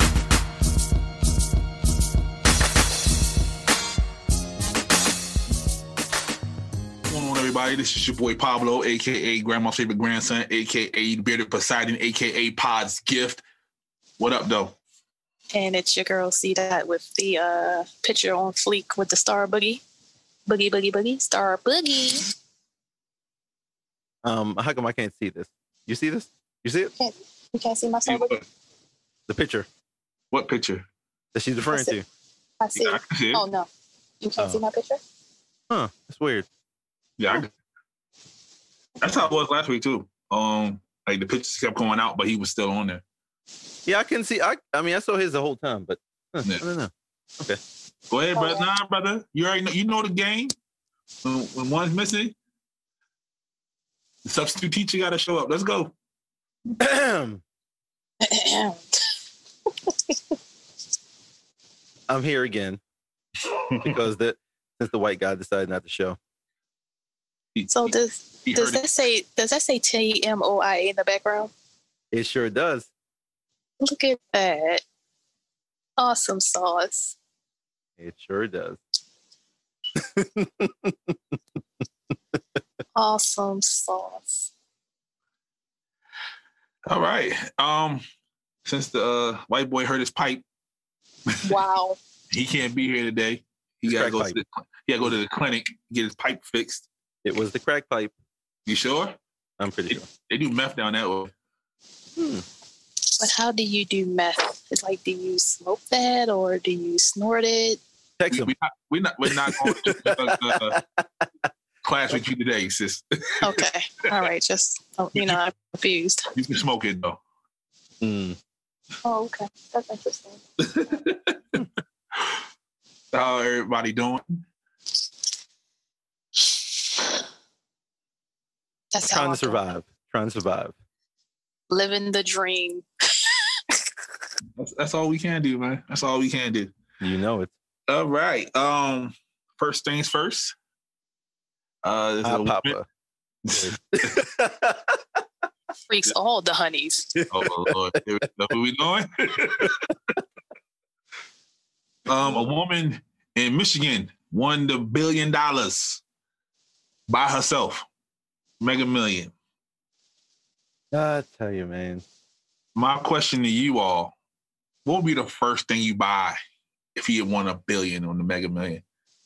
going on, everybody? This is your boy Pablo, aka Grandma's favorite grandson, aka Bearded Poseidon, aka Pod's gift. What up, though? And it's your girl see that with the uh picture on fleek with the star boogie. Boogie boogie boogie star boogie. Um, how come I can't see this? You see this? You see it? You can't see my star boogie? The picture What picture? that she's referring That's it. to. I see. Yeah, it. I can see it. Oh no. You can't Oh. see my picture? Huh? That's weird. Yeah, I can- that's how it was last week too. Um, like the pictures kept going out, but he was still on there. Yeah, I can see. I I mean, I saw his the whole time, but huh, Yeah. I don't know. Go ahead, Oh, brother. yeah. Nah, brother. You already know. You know the game. When, when one's missing, the substitute teacher got to show up. Let's go. I'm here again because that since the white guy decided not to show. He- so he- does he does heard it. that say does that say T M O I A in the background? It sure does. Look at that. Awesome sauce. It sure does. Awesome sauce. All right. Um, since the uh, white boy hurt his pipe, Wow. he can't be here today. He His gotta crack go. To pipe. the, he gotta go to the clinic get his pipe fixed. It was the crack pipe. You sure? I'm pretty sure. They do meth down that way. Hmm. but how do you do meth? It's like do you smoke that or do you snort it? Text We, him. we not, we're not. We're not going to uh, class with you today, sis. Okay. All right. Just, oh, you know, I'm confused. You can smoke it though. Hmm. Oh, okay. That's interesting. How everybody doing? That's how Trying I'm to survive. Trying to survive. Living the dream. That's, that's all we can do, man. That's all we can do. You know it. All right. Um, first things first. Uh, there's Hi, a woman- Papa. Freaks all the honeys. Oh Lord, here we go. Where we going? um, a woman in Michigan won the billion dollars by herself, Mega Million. I tell you, man. My question to you all: What would be the first thing you buy if you had won a billion on the Mega Million?